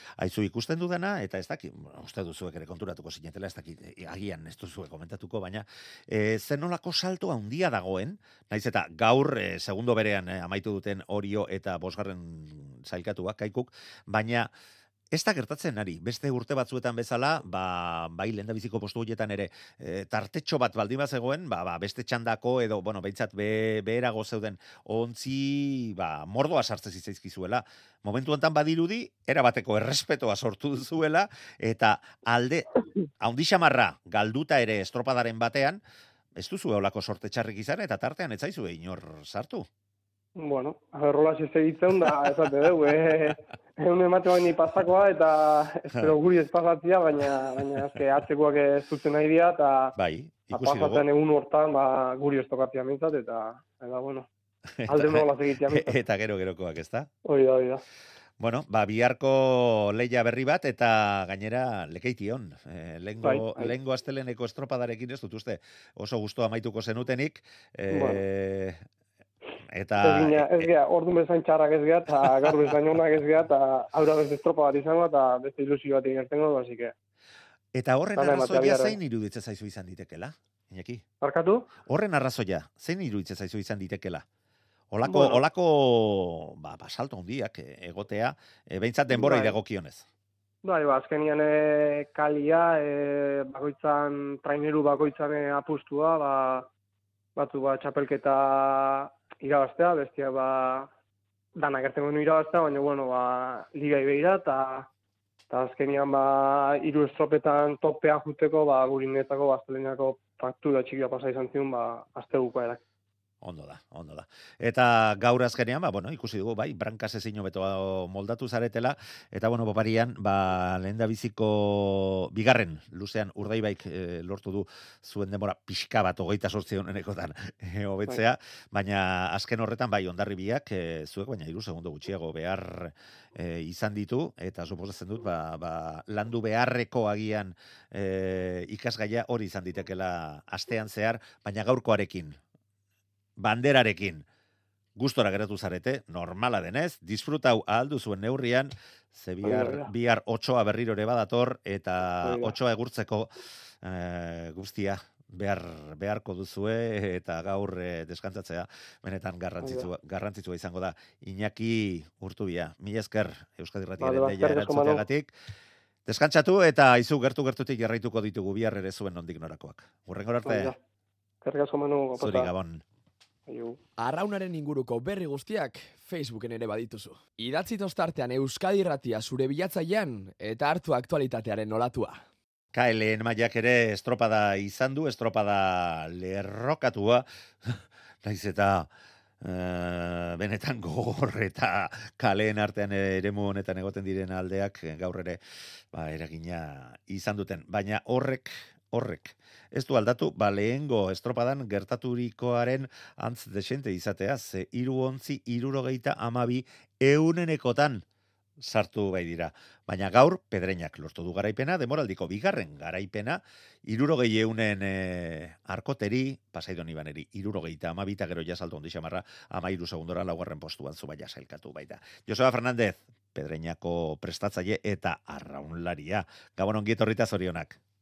Aizu ikusten dudana, eta ez dakit, uste duzuek ere konturatuko zinetela, ez dakit, e, agian ez duzuek komentatuko, baina e, zen nolako salto handia dagoen, naiz eta gaur e, segundo berean e, amaitu duten Orio eta bosgarren zailkatuak, kaikuk, baina Ez da gertatzen ari, beste urte batzuetan bezala, ba, bai lehen biziko postu horietan ere, e, tartetxo bat baldin bat zegoen, ba, ba, beste txandako edo, bueno, behintzat be, beherago zeuden, ontzi, ba, mordoa sartze zitzaizkizuela. Momentu honetan badirudi, erabateko errespetoa sortu duzuela, eta alde, haundi xamarra, galduta ere estropadaren batean, ez duzu eolako sorte txarrik izan, eta tartean ez inor sartu. Bueno, aberrola segitzen da, esate dugu, eh, egun emate baini pasakoa, eta espero guri ez pasatzia, baina, baina azke atzekoak ez zutzen nahi dira, eta Bai, pasatzen egun hortan, ba, guri ez mintzat, eta, eta, bueno, alde nola segitzia mintzat. eta gero gerokoak, ez da? Hori da, hori da. Bueno, ba, biharko leia berri bat eta gainera lekeition. E, lengo, Bai, bai. lengo asteleneko estropadarekin ez dut uste oso gusto amaituko zenutenik. E, Eta Ez gina, ez gea, orduan bezain txarrak ez gea, eta gaur bezain onak ez gea, eta aurra beste estropa bat izango, eta beste ilusio bat ingertengo, así que, eta horren ematea arrazoia zein iruditzen zaizu izan ditekela? Iñaki? barkatu? Horren arrazoia, zein iruditzen zaizu izan ditekela? Olako, Bueno. olako ba, ba, salto handiak eh, egotea, e, behintzat denbora Bai. idagokionez. Bai, ba, azkenian e, kalia, e, bakoitzan, traineru bakoitzan e, apustua, ba, batzu ba, txapelketa irabaztea, bestia ba, dana gertzen genu irabaztea, baina, bueno, ba, ligai behira, eta eta azkenian, ba, hiru estropetan topean juteko, ba, gurinetako, baztelenako faktura txikia pasa izan zion, ba, azte bukaerak. Ondo da, ondo da. Eta gaur azkenean, ba, bueno, ikusi dugu, bai, brankas ezin hobeto moldatu zaretela, eta, bueno, boparian, ba, lehen da biziko bigarren, luzean urdaibaik e, lortu du zuen demora pixka bat, hogeita sortzi honenekotan, e, hobetzea, baina azken horretan, bai, ondarri biak, e, zuek, baina iru segundo gutxiago behar e, izan ditu, eta suposatzen dut, ba, ba, landu beharreko agian e, ikasgaia hori izan ditekela astean zehar, baina gaurkoarekin, banderarekin gustora geratu zarete, normala denez, disfrutau ahaldu zuen neurrian, ze bihar, bihar otsoa berriro ere badator, eta otsoa egurtzeko eh, guztia behar, beharko duzue, eta gaur eh, deskantzatzea, benetan garrantzitsua, garrantzitsua izango da. Iñaki urtubia, mila esker Euskadi Ratiaren deia erantzuteagatik. Deskantzatu eta izu gertu-gertutik jarraituko ditugu bihar ere zuen nondik norakoak. Urrengor arte, zuri gabon. Arraunaren inguruko berri guztiak Facebooken ere badituzu. Idatzi tostartean Euskadi Irratia zure bilatzailean eta hartu aktualitatearen olatua. KLN mailak ere estropada izan du, estropada lerrokatua, naiz eta eh, benetan gogor eta kaleen artean eremu honetan egoten diren aldeak gaur ere ba, eragina izan duten. Baina horrek, horrek, ez du aldatu, ba lehengo estropadan gertaturikoaren antz desente izatea, ze hiru ontzi irurogeita amabi eunenekotan sartu bai dira. Baina gaur, pedreinak lortu du garaipena, demoraldiko bigarren garaipena, irurogei eunen e, arkoteri, pasaidon ibaneri, irurogeita amabita gero jasalto ondi xamarra, amairu segundora laugarren postuan zubaia sailkatu baita. Joseba Fernandez, pedreinako prestatzaile eta arraunlaria. Gabon ongiet horrita zorionak.